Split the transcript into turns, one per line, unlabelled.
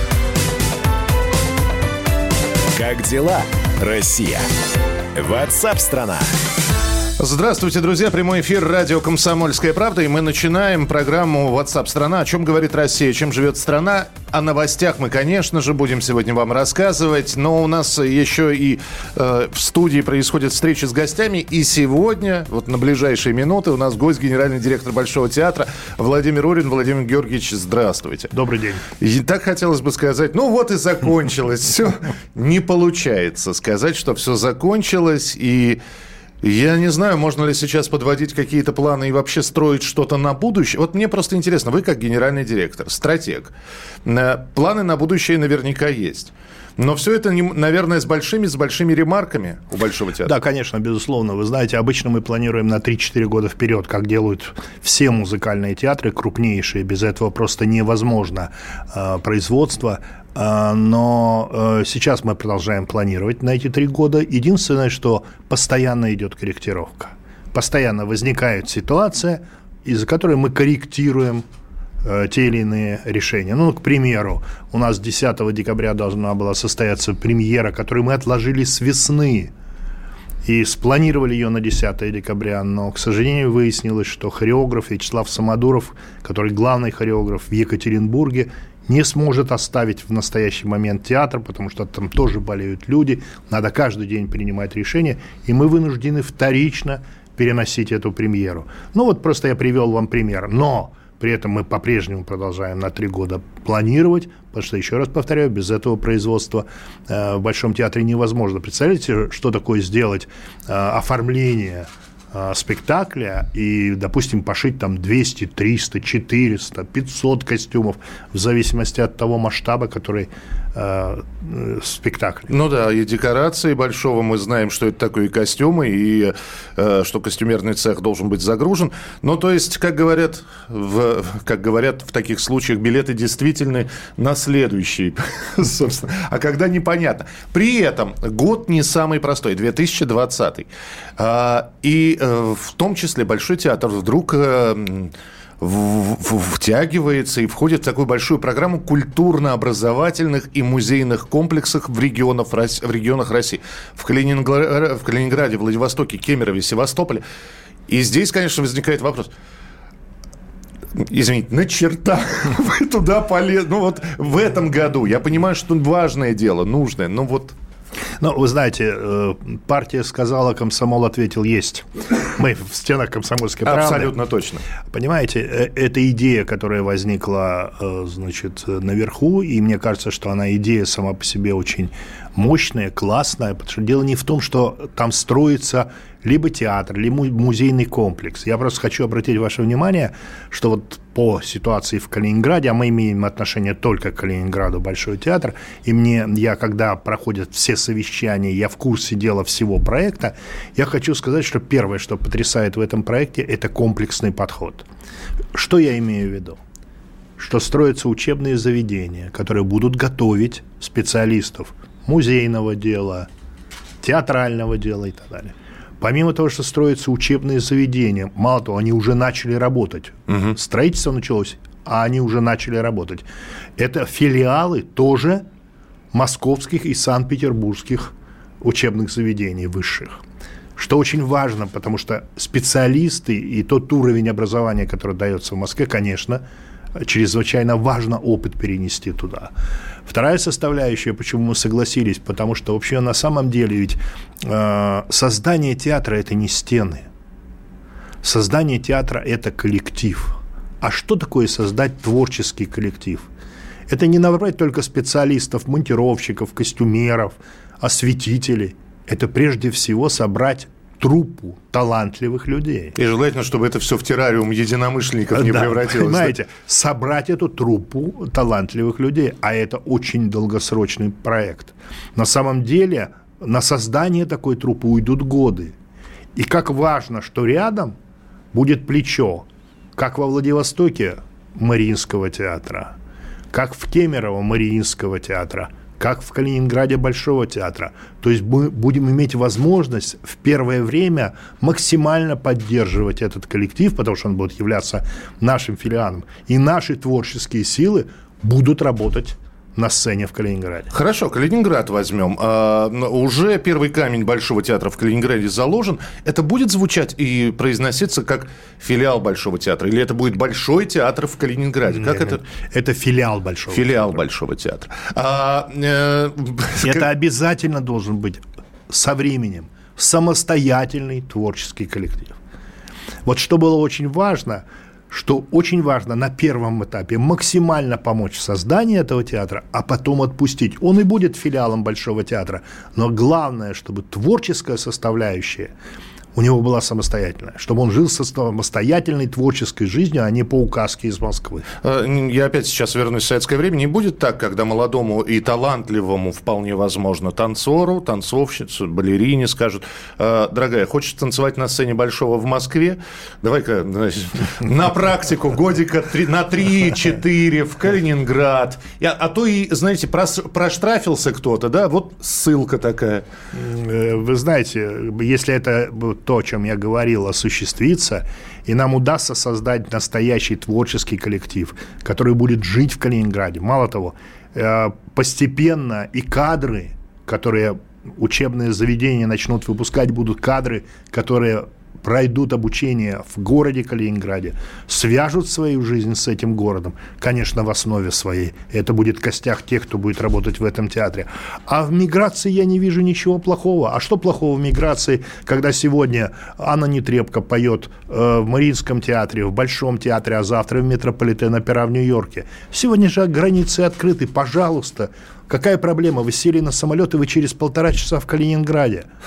Как дела, Россия? Ватсап-страна!
Здравствуйте, друзья. Прямой эфир радио «Комсомольская правда». И мы начинаем программу WhatsApp страна О чем говорит Россия, чем живет страна. О новостях мы, конечно же, будем сегодня вам рассказывать. Но у нас еще и э, в студии происходят встречи с гостями. И сегодня, вот на ближайшие минуты, у нас гость, генеральный директор Большого театра Владимир Урин. Владимир Георгиевич, здравствуйте.
Добрый день.
И так хотелось бы сказать, ну вот и закончилось. Все не получается сказать, что все закончилось. И я не знаю, можно ли сейчас подводить какие-то планы и вообще строить что-то на будущее. Вот мне просто интересно, вы как генеральный директор, стратег, э, планы на будущее наверняка есть. Но все это, наверное, с большими, с большими ремарками у Большого театра.
Да, конечно, безусловно. Вы знаете, обычно мы планируем на 3-4 года вперед, как делают все музыкальные театры, крупнейшие. Без этого просто невозможно э, производство. Э, но э, сейчас мы продолжаем планировать на эти три года. Единственное, что постоянно идет корректировка. Постоянно возникает ситуация, из-за которой мы корректируем Э, те или иные решения. Ну, к примеру, у нас 10 декабря должна была состояться премьера, которую мы отложили с весны. И спланировали ее на 10 декабря, но, к сожалению, выяснилось, что хореограф Вячеслав Самодуров, который главный хореограф в Екатеринбурге, не сможет оставить в настоящий момент театр, потому что там тоже болеют люди, надо каждый день принимать решения, и мы вынуждены вторично переносить эту премьеру. Ну вот просто я привел вам пример. Но при этом мы по-прежнему продолжаем на три года планировать, потому что, еще раз повторяю, без этого производства э, в Большом театре невозможно. Представляете, что такое сделать э, оформление э, спектакля и, допустим, пошить там 200, 300, 400, 500 костюмов в зависимости от того масштаба, который э, спектакль.
Ну да, и декорации большого мы знаем, что это такое и костюмы, и э, что костюмерный цех должен быть загружен. Ну, то есть, как говорят, в, как говорят в таких случаях, билеты действительно на следующий, собственно. А когда непонятно. При этом год не самый простой, 2020. А, и э, в том числе Большой театр вдруг... Э, втягивается и входит в такую большую программу культурно-образовательных и музейных комплексов в, регионах, в регионах России. В, Калининграде, в Калининграде, Владивостоке, Кемерове, Севастополе. И здесь, конечно, возникает вопрос – извините, на черта вы туда полезли. Ну вот в этом году. Я понимаю, что важное дело, нужное, но вот
ну, вы знаете, э, партия сказала, комсомол ответил, есть. Мы в стенах комсомольской правды.
Абсолютно точно.
Понимаете, э, это идея, которая возникла, э, значит, наверху, и мне кажется, что она идея сама по себе очень мощная, классная, потому что дело не в том, что там строится либо театр, либо музейный комплекс. Я просто хочу обратить ваше внимание, что вот по ситуации в Калининграде, а мы имеем отношение только к Калининграду, Большой театр, и мне, я когда проходят все совещания, я в курсе дела всего проекта, я хочу сказать, что первое, что потрясает в этом проекте, это комплексный подход. Что я имею в виду? Что строятся учебные заведения, которые будут готовить специалистов музейного дела, театрального дела и так далее. Помимо того, что строятся учебные заведения, мало того, они уже начали работать. Угу. Строительство началось, а они уже начали работать. Это филиалы тоже московских и санкт-петербургских учебных заведений высших. Что очень важно, потому что специалисты и тот уровень образования, который дается в Москве, конечно, чрезвычайно важно опыт перенести туда. Вторая составляющая, почему мы согласились, потому что вообще на самом деле ведь э, создание театра – это не стены. Создание театра – это коллектив. А что такое создать творческий коллектив? Это не набрать только специалистов, монтировщиков, костюмеров, осветителей. Это прежде всего собрать труппу талантливых людей.
И желательно, чтобы это все в террариум единомышленников не да, превратилось.
Понимаете, да? собрать эту труппу талантливых людей, а это очень долгосрочный проект. На самом деле на создание такой труппы уйдут годы. И как важно, что рядом будет плечо, как во Владивостоке Мариинского театра, как в Кемерово Мариинского театра, как в Калининграде Большого театра. То есть мы будем иметь возможность в первое время максимально поддерживать этот коллектив, потому что он будет являться нашим филиалом. И наши творческие силы будут работать на сцене в Калининграде.
Хорошо, Калининград возьмем. А, уже первый камень Большого театра в Калининграде заложен. Это будет звучать и произноситься как филиал Большого театра? Или это будет Большой театр в Калининграде? Как
нет,
это?
Это филиал Большого
Филиал
театра.
Большого театра. А, э,
это обязательно должен быть со временем самостоятельный творческий коллектив. Вот что было очень важно – что очень важно на первом этапе максимально помочь в создании этого театра, а потом отпустить. Он и будет филиалом Большого театра, но главное, чтобы творческая составляющая у него была самостоятельная, чтобы он жил самостоятельной творческой жизнью, а не по указке из Москвы.
Э, я опять сейчас вернусь в советское время. Не будет так, когда молодому и талантливому, вполне возможно, танцору, танцовщице, балерине скажут, «Э, дорогая, хочешь танцевать на сцене Большого в Москве? Давай-ка на практику годика на 3-4 в Калининград. А то и, знаете, проштрафился кто-то, да, вот ссылка такая.
Э, вы знаете, если это то, о чем я говорил, осуществится, и нам удастся создать настоящий творческий коллектив, который будет жить в Калининграде. Мало того, э, постепенно и кадры, которые учебные заведения начнут выпускать, будут кадры, которые пройдут обучение в городе Калининграде, свяжут свою жизнь с этим городом, конечно, в основе своей. Это будет костях тех, кто будет работать в этом театре. А в миграции я не вижу ничего плохого. А что плохого в миграции, когда сегодня Анна Нетребко поет э, в Мариинском театре, в Большом театре, а завтра в Метрополитен-опера в Нью-Йорке? Сегодня же границы открыты. Пожалуйста, Какая проблема? Вы сели на самолет, и вы через полтора часа в Калининграде.